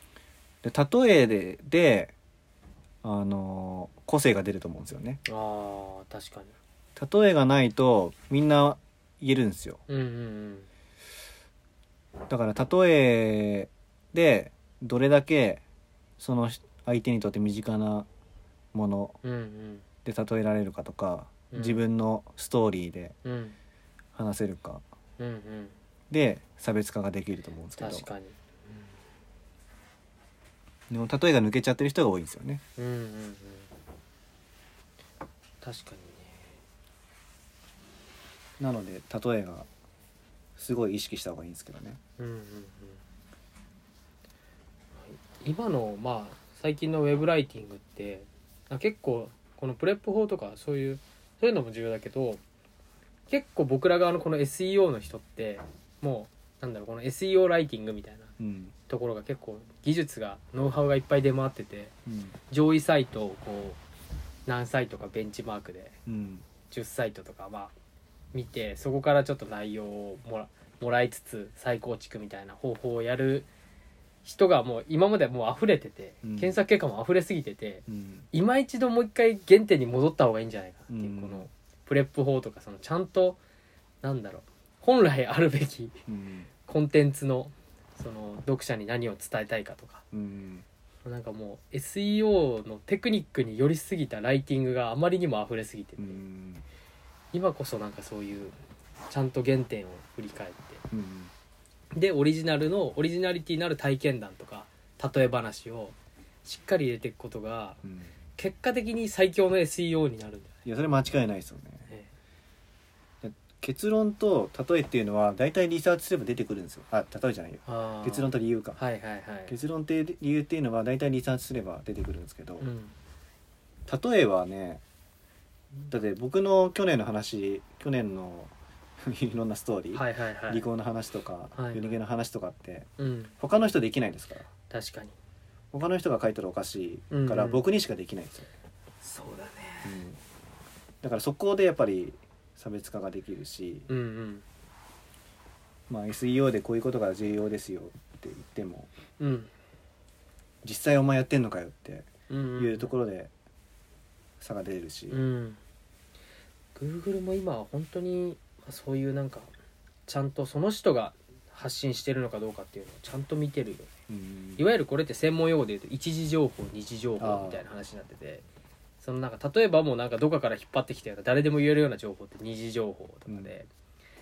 で例えでであの個性が出ると思うんですよねあー確かに例えがないとみんな言えるんですようんうんだから例えでどれだけその相手にとって身近なものうんうんで例えられるかとか、うん自分のストーリーでうんうん話せるかうんうんで差別化ができると思うんですけど確かにでも例えが抜けちゃってる人が多いんですよねうんうんうんうん確かにねなので例えがすごい意識した方がいいんですけどねうんうんうん今のまあ最近のウェブライティングってあ結構このプレップ法とかそういうそういうのも重要だけど結構僕ら側のこの SEO の人ってもうなんだろうこの SEO ライティングみたいなうんところが結構技術がノウハウがいっぱい出回っててうん上位サイトをこう何サイトかベンチマークでうん10サイトとかまあ見てそこからちょっと内容をもらもらいつつ再構築みたいな方法をやる人がもう今までもう溢れてて、うん検索結果も溢れすぎててうん今一度もう一回原点に戻った方がいいんじゃないかなっていう、うんこのプレップ法とかそのちゃんとなんだろう本来あるべきうんコンテンツのその読者に何を伝えたいかとかうんなんかもう SEO のテクニックに寄りすぎたライティングがあまりにも溢れすぎてて、うん今こそなんかそういうちゃんと原点を振り返っうんてでオリジナルのオリジナリティのある体験談とか例え話をしっかり入れていくことがうん結果的に最強の SEO になるんだいやそれ間違いないですよねよね。結論と例えっていうのは大体リサーチすれば出てくるんですよあ例えじゃないよあー結論と理由かはいはいはい。結論って理由っていうのは大体リサーチすれば出てくるんですけど、うん例えばねだって僕の去年の話去年のいろんなストーリー、はいはいはい。離婚の話とかはい夜逃げの話とかってうん他の人できないですから確かに他の人が書いたらおかしいかうんらうん僕にしかできないんですよ、そうだね。うんだからそこでやっぱり差別化ができるし、うんうんまあ、SEO でこういうことが重要ですよって言ってもうん実際お前やってんのかよってうんいうところで差が出るし、うん、Google も今は本当にまあそういうなんかちゃんとその人が発信してるのかどうかっていうのをちゃんと見てるよねうんいわゆるこれって専門用語で言うと一次情報二次情報みたいな話になっててそのなんか例えばもうなんかどこから引っ張ってきたような誰でも言えるような情報って二次情報とかで、